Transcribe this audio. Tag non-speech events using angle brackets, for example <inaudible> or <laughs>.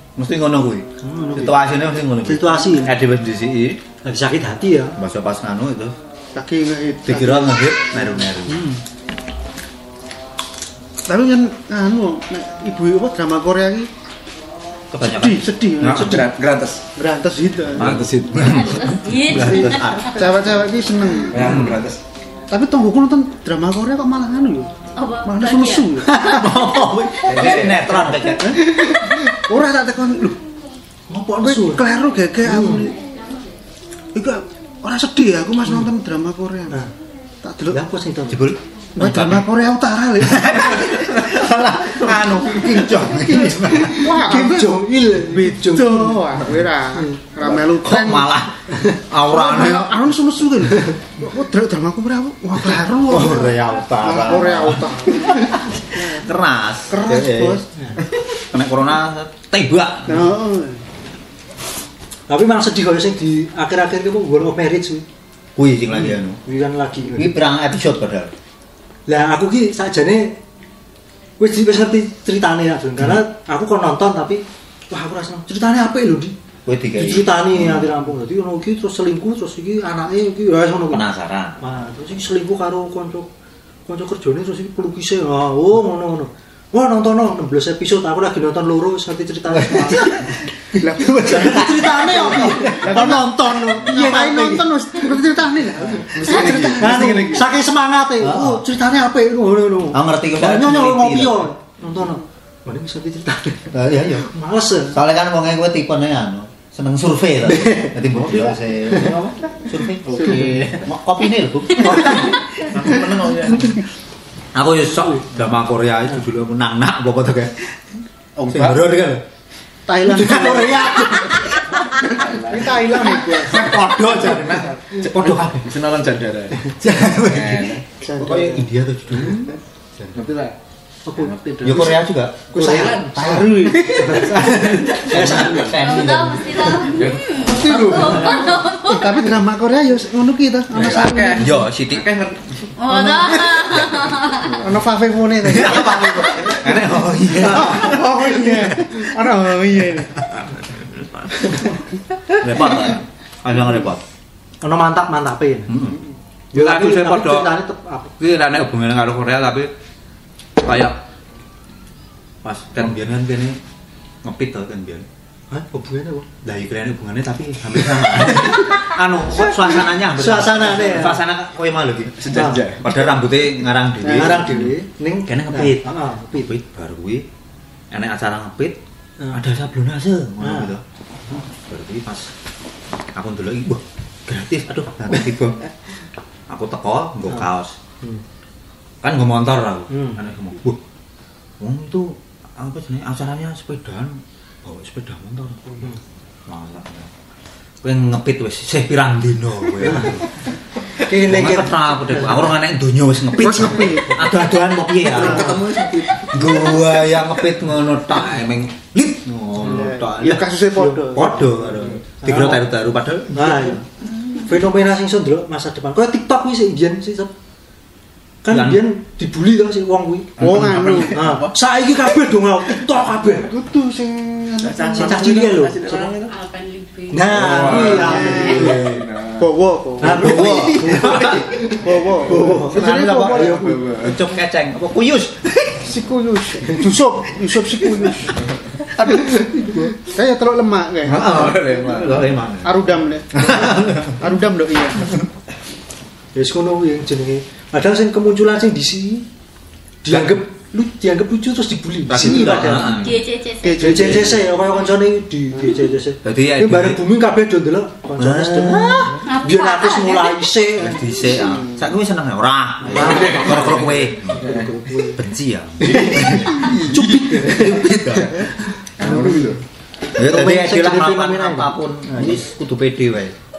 Mesti ngono kuwi. Ngono kuwi. Situasine mesti ngono kuwi. Situasi. Ade wis disiki Lagi sakit hati ya. bahasa pas nganu itu. Kaki ngeit. Dikira ngedit meru-meru. Tapi kan anu nek ibu apa drama Korea iki Kebanyakan. sedih, sedih, Nah. sedih. Gra- Gratis. Berantas gitu. Mantes itu. Iya. Cewek-cewek iki seneng. Ya gratis. Tapi tonggoku nonton drama Korea kok malah anu lho. apa Malah Bahagia? nesu-nesu. lho. Nah, Netron kayak. Ora tak tekon lho. Ngopo Kowe nesu? kleru gege aku. ni. Iku ora sedih ya, aku Mas nonton drama Korea. Nah. Tak Lha delok. apa sing tau? Jebul. Wah, drama Korea Utara lho. Salah. Anu, kincong. Wah, Kim Jong Il, Kim Jong Il. Jong. Wah, kowe ra ra melu Kok tren. malah aurane Ora anu nesu-nesu lho. Kok delok "Oh, drama Korea aku wah kleru. Korea Utara. Korea Utara. keras. Keras, Eh, eh. Bos. Kena corona tebak. Heeh. Tapi memang sedih kalau sing di akhir-akhir itu World of Marriage kuwi. Kuwi sing lagi anu. Kuwi kan lagi. Ini perang episode padahal. Lah aku ki sakjane wis di- wis ngerti ceritane ya, Dun. Karena Hmm. aku kon nonton tapi wah aku rasa ceritane apik lho, Di. Kuwi dikai. Diceritani Hmm. ati rampung. Dadi ono iki terus selingkuh, terus iki anake iki ya wis ngono kuwi. Penasaran. Nah, terus iki selingkuh karo kanca kanca kerjane terus iki pelukise. Ah, oh ngono-ngono. Wah nonton no, 16 episode aku lagi nonton loro wis ngerti ceritane. <laughs> Lah ceritane apa? Kon nonton lho. Piye Iya, ngapain kabeh? nonton wis ngerti ceritane lah. Kan saking semangat e. Ah. Oh, ceritane ya? apik ngono lho. Ah, ngerti kok. Banyak nyol Ngerti, ngopi lho. yo. Nonton. Mending bisa diceritain. Eh, Iya, iya. Males. ya. Soalnya kan wong gue tipe nih anu seneng survei tau. Jadi mbok yo se survei. Mau <laughs> kopi nih lho. Bu. Aku meneng kok, ya. Aku yo sok drama Korea itu dulu aku nang nak apa to kayak. Om Pak. Baron kan. Thailand. Korea Ini Thailand ya, gua. podo jare Mas. Podo kabeh. Bisa nonton jandara. Jangan. Enak. Pokoknya India tuh judul. Nanti lah. Apa? Ya Korea juga. Thailand. Taru. <laughs> Kamu ya? tahu mesti tahu. Oh, Eh, tapi drama Korea yo ngono ki ta, ono Oke. satu, Yo, Siti. Oke, ngerti. Oh, tahu. ono favefone ta. Aneh. Oh iya. Oh iya. Ono oh iya. Repot. ya? Ada yang repot. Ono mantap mantapin. Heeh. Ya Tapi- tapi tapi saya podo. ceritanya Ini rana hubungan karo Korea tapi kayak Pas kan biyen kan kene ngepit to kan biyen. Hah, hubungannya apa? Dari kalian iya, hubungannya tapi hampir <laughs> sama. anu, kok suasananya hampir Suasananya, ya. Suasana koyo malu iki. sejajar. Padahal rambutnya ngarang dhewe. Ngarang dhewe ning Kene ngepit. Heeh, ngepit. Ngepit baru kuwi enek acara ngepit. Nah. Ada sablonase ngono Nah. kuwi to. Baru kuwi pas aku ndelok iki, wah, gratis. Aduh, nanti tiba. Aku teko nggo Nah. kaos. Hmm. Kan nggo motor aku. Hmm. Anak ngomong, "Wah, wong itu apa jenenge acaranya sepedaan, bawa sepeda motor." Masa. Kowe ngepit wis sih pirang dino <laughs> kowe. Kene Nek kene. aku dek aku ora nek donya wis ngepit. Wis ngepit. Adu-aduan kok piye ya. Ketemu gua yang ngepit ngono tak emeng lit ngono tak. Ya kasusnya podo. Podo karo dikira taru-taru padahal Nah, iya. fenomena sing iso ndelok masa depan. Kaya TikTok kuwi sih Indian sih Sob. Kan Lan- Indian dibully tau sih wong kuwi. Oh anu. Nah, saiki kabeh dong aku TikTok kabeh. Kudu sing anu. Sing cah cilik lho. Ah, Oh, Nah, kuwi ya. bowo kok. Nah, kuwi. Bowo. Bowo. Jenenge bowo ya. ucup keceng apa <laughs> kuyus. Si kuyus. Yusuf, Yusuf si kuyus. Aduh. Kayak telur lemak kayak. Heeh. Lho emang. Arudam deh. <laughs> Arudam dok iya. Ya wis ngono kuwi yang jenenge. Padahal sing kemunculan sing di sini dianggap lu dianggap lucu terus dibully. Di sini Padahal. padahal. GCC. JCC ya kaya koncone di JCC. Dadi ya, Ini di- bareng bumi kabeh do ndelok koncone sedeng. Ah, Biyen aku wis mulai isik. Wis dhisik. ah. Saiki wis seneng ya? <laughs> ora. Karo-karo kowe. Benci ya. ah. Ya tadi adalah Fenomena- fenomena- melawan fenomena. apapun. Wis kudu pede wae.